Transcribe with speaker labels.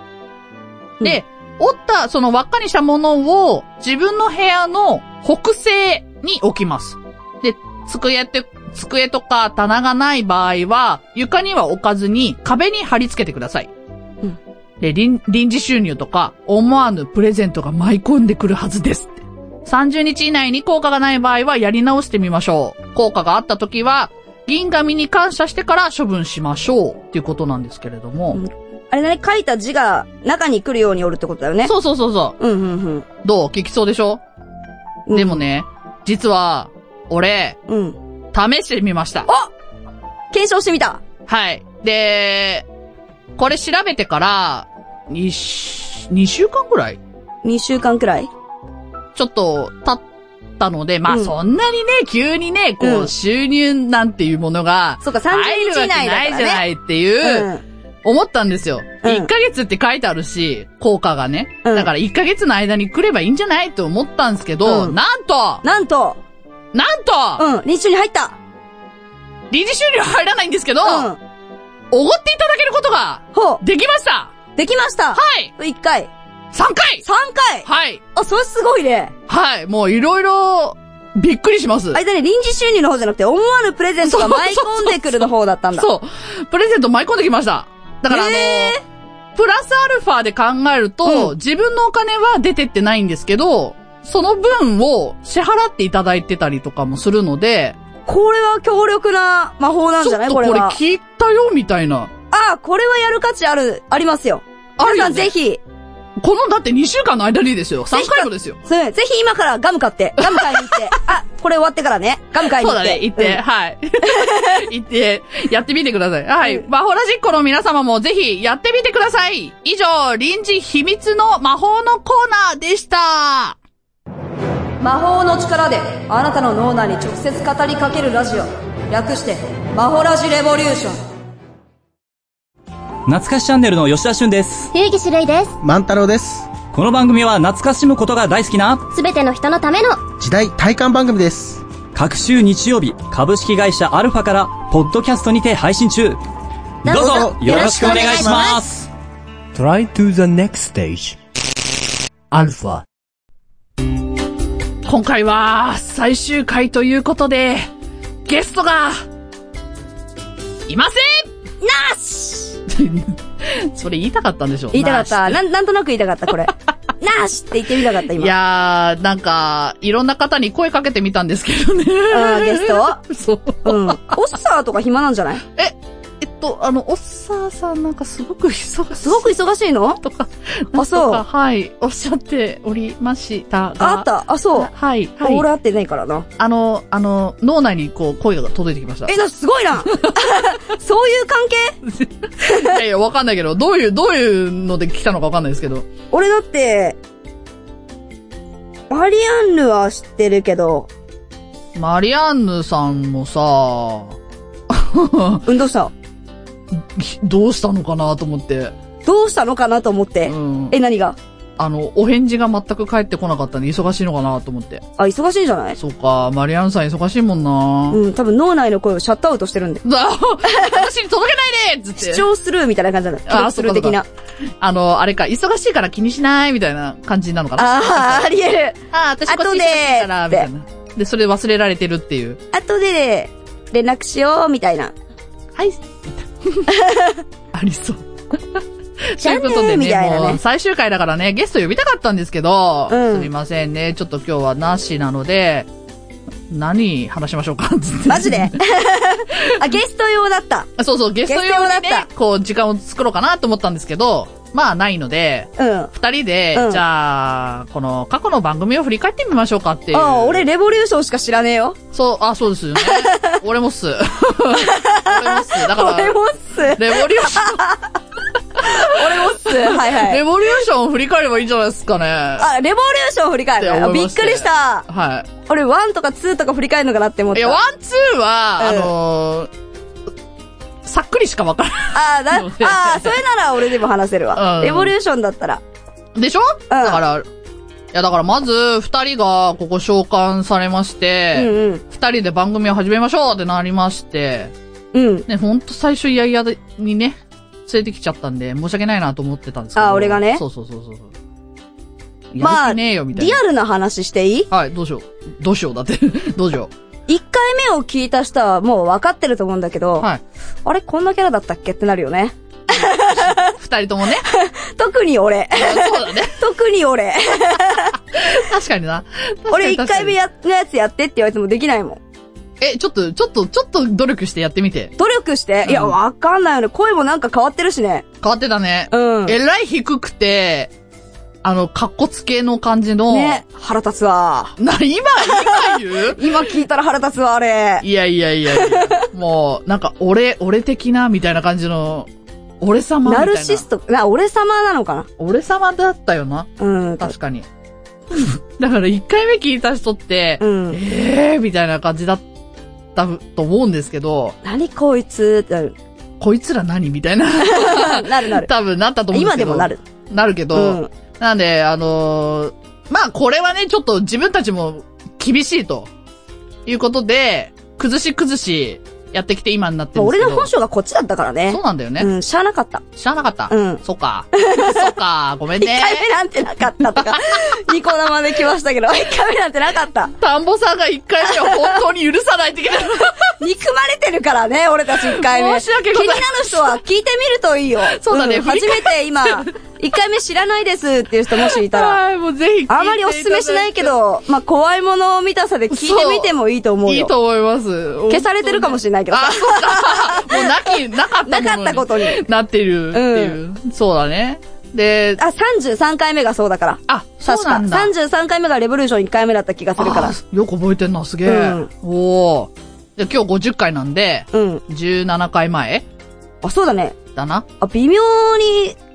Speaker 1: で、折った、その輪っかにしたものを、自分の部屋の北西に置きます。で、机って、机とか棚がない場合は、床には置かずに壁に貼り付けてください。
Speaker 2: うん
Speaker 1: で、臨臨時収入とか、思わぬプレゼントが舞い込んでくるはずです。30日以内に効果がない場合はやり直してみましょう。効果があった時は、銀紙に感謝してから処分しましょうっていうことなんですけれども。
Speaker 2: うんあれだね、書いた字が中に来るように折るってことだよね。
Speaker 1: そうそうそうそ
Speaker 2: う
Speaker 1: う。
Speaker 2: んうんうん
Speaker 1: どう聞きそうでしょ、
Speaker 2: うん。
Speaker 1: でも。ね、実は、俺、
Speaker 2: うん。
Speaker 1: 試してみました。
Speaker 2: 検証してみた。
Speaker 1: はい。で、これ調べてから、にし、2週間ぐらい
Speaker 2: 2週間くらい
Speaker 1: ちょっと経ったので、まあ
Speaker 2: うん
Speaker 1: そんなにね、急にね、こ
Speaker 2: うん
Speaker 1: う、収入なんていうものが、
Speaker 2: そうか30
Speaker 1: 入るわけないじゃないっていう、
Speaker 2: うん。
Speaker 1: 思ったんですよ。
Speaker 2: うん
Speaker 1: 1ヶ月って書いてあるし、効果がね。
Speaker 2: うん
Speaker 1: だから1ヶ月の間に来ればいいんじゃないと思ったんですけど、
Speaker 2: うん
Speaker 1: なんと
Speaker 2: なんと、
Speaker 1: なん
Speaker 2: う
Speaker 1: と、
Speaker 2: ん、臨終に入った。
Speaker 1: 臨時収入入らないんですけど、
Speaker 2: うん。
Speaker 1: おごっていただけることが、
Speaker 2: ほ
Speaker 1: できました
Speaker 2: う、できました。
Speaker 1: はい
Speaker 2: い。1回、
Speaker 1: !3 回
Speaker 2: 3回。
Speaker 1: はい
Speaker 2: あ、それすごいね。
Speaker 1: はいもういろいろ、びっくりします
Speaker 2: あ。れだね、臨時収入の方じゃなくて、思わぬプレゼントが舞い込んでくるの方だったんだ。
Speaker 1: そう。プレゼント舞い込んできました。だからあのー
Speaker 2: へ
Speaker 1: プラスアルファで考えると、
Speaker 2: うん
Speaker 1: 自分のお金は出てってないんですけど、その分を支払っていただいてたりとかもするので、
Speaker 2: これは強力な魔法なん
Speaker 1: ち
Speaker 2: じ
Speaker 1: ょ
Speaker 2: ゃな
Speaker 1: っ
Speaker 2: い
Speaker 1: と
Speaker 2: こ
Speaker 1: こ
Speaker 2: れ
Speaker 1: れ
Speaker 2: は。
Speaker 1: 聞いたよ、みたいな。
Speaker 2: ああ、これはやる価値ある、ありますよ。
Speaker 1: ある
Speaker 2: 皆
Speaker 1: よ、
Speaker 2: さん
Speaker 1: ね。
Speaker 2: ぜ。ひ、
Speaker 1: この、だって2週間の間にですよ。3回もですよ。
Speaker 2: そうぜひ今からガム買って、ガム買いに行 って。あ、これ終わってからね、ガム買いに
Speaker 1: そう
Speaker 2: 行っ
Speaker 1: だ
Speaker 2: て。
Speaker 1: ね、行って、 はい。行って、やってみてください。はい。魔法ラジッコの皆様もぜひやってみてください。以上、臨時秘密の魔法のコーナーでした。
Speaker 2: うん魔法の力で、あなたの脳内に直接語りかけるラジオ。略して、魔法ラジレボリューション。
Speaker 3: 懐かしチャンネルの吉田俊です。
Speaker 4: 冬木種類です。
Speaker 5: 万太郎です。
Speaker 3: この番組は懐かしむことが大好きな、
Speaker 4: すべての人のための、
Speaker 5: 時代体感番組です。
Speaker 3: 各週日曜日、株式会社アルファから、ポッドキャストにて配信中。どうぞ、よろしくお願いします。
Speaker 6: Try to the next stage. Alpha.
Speaker 1: 今回は最終回ということで、ゲストが、いませんなしそれ言いたかったんでしょ
Speaker 2: 言いたかった。
Speaker 1: な
Speaker 2: な
Speaker 1: し
Speaker 2: ん、なんとなく言いたかった、これ。なーしって言ってみたかった、今。
Speaker 1: いやー、なんか、いろんな方に声かけてみたんですけどね。
Speaker 2: うんゲスト
Speaker 1: そう。
Speaker 2: うん。オッサーとか暇なんじゃない
Speaker 1: えっと、あの、おっさーさんなんかすごく忙しい。
Speaker 2: すごく忙しいの
Speaker 1: とか、
Speaker 2: あそう
Speaker 1: なんとかはい、おっしゃっておりましたが。
Speaker 2: あった、あ、そう。
Speaker 1: はい、は
Speaker 2: 俺
Speaker 1: い。
Speaker 2: 会ってないからな。
Speaker 1: あの、あの、脳内にこう、声が届いてきました。
Speaker 2: え、な、すごいな そういう関係
Speaker 1: いやいや、わかんないけど、どういう、どういうので来たのかわかんないですけど。
Speaker 2: 俺だって、マリアンヌは知ってるけど、
Speaker 1: マリアンヌさんもさ、
Speaker 2: うん、どうした
Speaker 1: どうしたのかなと思って。
Speaker 2: どうしたのかなと思って。
Speaker 1: うん。
Speaker 2: え、何が
Speaker 1: あの、お返事が全く返ってこなかったんで、忙しいのかなと思って。
Speaker 2: あ、忙しいんじゃない
Speaker 1: そうか、マリアンヌさん忙しいもんな。
Speaker 2: うん、多分脳内の声をシャットアウトしてるんで。
Speaker 1: だ 私に届けないでっつって。
Speaker 2: 視聴スルーみたいな感じなんだ。
Speaker 1: あ
Speaker 2: 視聴スルー的な。
Speaker 1: あの、あれか、忙しいから気にしないみたいな感じなのかな。
Speaker 2: あー、ありえる。
Speaker 1: あー、私こっち忙しいから、みたいな。で、それ忘れられてるっていう。
Speaker 2: 後で、連絡しよう、みたいな。
Speaker 1: はい。 ありそう。
Speaker 2: じ
Speaker 1: と
Speaker 2: ゃ
Speaker 1: い
Speaker 2: あね
Speaker 1: うことで
Speaker 2: みたい
Speaker 1: ね、
Speaker 2: なね
Speaker 1: もう最終回だからね、ゲスト呼びたかったんですけど、
Speaker 2: うん
Speaker 1: すみませんね、ちょっと今日はなしなので、何話しましょうかつって。
Speaker 2: マジ であ、ゲスト用だった。
Speaker 1: そうそう、ゲスト用に
Speaker 2: ゲスト用だ
Speaker 1: ね
Speaker 2: っ、
Speaker 1: こう、時間を作ろうかなと思ったんですけど、まあないので、
Speaker 2: うん。あ
Speaker 1: 二人で、
Speaker 2: うん
Speaker 1: じゃあ、この過去の番組を振り返ってみましょうかっていう。
Speaker 2: あ、俺、レボリューションしか知らねえよ。
Speaker 1: そう、あ、そうです よね。俺もっす。俺もっす。だから、
Speaker 2: 俺
Speaker 1: レ
Speaker 2: もっす。俺
Speaker 1: ボリュー ション、
Speaker 2: もっす。はいは
Speaker 1: レ
Speaker 2: い。
Speaker 1: ボリューションを振り返ればいいんじゃないですかね。は
Speaker 2: あ、レボリューション振り返る。
Speaker 1: って
Speaker 2: あ
Speaker 1: 思い
Speaker 2: びっ
Speaker 1: まして
Speaker 2: くりした。
Speaker 1: い。
Speaker 2: 俺、1とか2とか振り返るのかなって思っ
Speaker 1: い
Speaker 2: た。
Speaker 1: や、ワン、ツーは、
Speaker 2: うん
Speaker 1: あのー、さっくりしかわから
Speaker 2: ああ、だ、
Speaker 1: ので
Speaker 2: ああ、それなら俺でも話せるわ。
Speaker 1: うん
Speaker 2: レボリューションだったら。
Speaker 1: ん。でしょ、だから、いや、だからまず、二人がここ召喚されまし
Speaker 2: うん
Speaker 1: て、
Speaker 2: うん。
Speaker 1: 二、人で番組を始めましょうってなりまして、
Speaker 2: うん。
Speaker 1: ね、ほんと最初嫌々にね、連れてきちゃったんで、申し訳ないなと思ってたんですけど。
Speaker 2: あ俺がね
Speaker 1: そうそうそうそう。
Speaker 2: まあ
Speaker 1: やる気ねえよ、みたい
Speaker 2: リ
Speaker 1: な。
Speaker 2: アルな話していい
Speaker 1: はい、どうしよう。どうしよう、だって。 どうしよ
Speaker 2: ?1 回目を聞いた人はもう分かってると思うんだけ
Speaker 1: う。
Speaker 2: ど、
Speaker 1: はい。
Speaker 2: あれ、こんなキャラだったっけってなるよね。
Speaker 1: 二人 ともね。
Speaker 2: 特に俺。
Speaker 1: そうだね。
Speaker 2: 特に俺。
Speaker 1: 確かにな。
Speaker 2: 俺1
Speaker 1: 一
Speaker 2: 回目や、のやつやってって言われてもできないもん。
Speaker 1: え、ちょっと、ちょっと、ちょっと努力してやってみて。
Speaker 2: 努力して、いや、
Speaker 1: うん
Speaker 2: わかんないよね。声もなんか変わってるしね。
Speaker 1: 変わってたね。
Speaker 2: うん。
Speaker 1: えらい低くて、あの、かっこつけの感じの。
Speaker 2: ね。腹立つわ。
Speaker 1: な、今、今 言う
Speaker 2: 今聞いたら腹立つわ、あれ。
Speaker 1: いやいやいやいや。もう、なんか、俺、俺的な、みたいな感じの、俺様みた
Speaker 2: ナ
Speaker 1: いな。
Speaker 2: ルシスト、な、俺様なのか
Speaker 1: 俺様だったよな。
Speaker 2: なうん。
Speaker 1: 確 かに。だから、一回目聞いた人って、
Speaker 2: うん。
Speaker 1: えー、みたいな感じだったと思うんですけど、
Speaker 2: 何こいつってな る。
Speaker 1: こいつら何みた いな。
Speaker 2: なるなる。
Speaker 1: 多分なったと思うんで
Speaker 2: 今
Speaker 1: すけ
Speaker 2: で
Speaker 1: ど。
Speaker 2: もな。る。
Speaker 1: なるけ
Speaker 2: う
Speaker 1: ど、
Speaker 2: ん。
Speaker 1: なんで、あのーまあ、これはね、ちょっと自分たちも厳しいと、いうことで、崩し崩しやってきて今になって
Speaker 2: ま
Speaker 1: る
Speaker 2: あ
Speaker 1: んで
Speaker 2: 俺
Speaker 1: すけど。
Speaker 2: の本性がこっちだったからね
Speaker 1: そう。なんだよね。
Speaker 2: うん、知らなかった。
Speaker 1: 知らなかった。
Speaker 2: うん
Speaker 1: そっか。そっか。ごめん
Speaker 2: 一
Speaker 1: ね。
Speaker 2: 回目なんてなかった とか、ニコ生で来ましたけど、一回目なんてなかった。
Speaker 1: 田んぼさんが一回目は本当に許さないといけない。
Speaker 2: 憎まれてるからね、俺たち一回目。
Speaker 1: 申し訳
Speaker 2: 気
Speaker 1: ござ
Speaker 2: に
Speaker 1: い
Speaker 2: な
Speaker 1: ませ
Speaker 2: る
Speaker 1: ん
Speaker 2: 人は聞いてみるといい よ。
Speaker 1: そうだね
Speaker 2: ん初めて今、一回目知らないですっていう人もしいたら。
Speaker 1: はい、もうぜひ。
Speaker 2: あまりお勧めしないけ。ど、まあ、怖いものを見たさで聞いてみてもいいと思うよ。
Speaker 1: いいと思います。
Speaker 2: 消されてるかもしれないけどさ
Speaker 1: あ、そうか。もうなき、なかったものに
Speaker 2: なかったことに。
Speaker 1: なってるっていう。そうだね。で、
Speaker 2: あ、33回目がそうだから。
Speaker 1: あ、そう
Speaker 2: 確か。
Speaker 1: なんだ。
Speaker 2: 33回目がレボリューション1回目だった気がするから
Speaker 1: あ。よく覚えてんな、すげえ。
Speaker 2: うん
Speaker 1: おー。じゃあ今日50回なんで、
Speaker 2: うん。
Speaker 1: 17回前
Speaker 2: あ、そうだね。
Speaker 1: だな。
Speaker 2: あ、微妙に、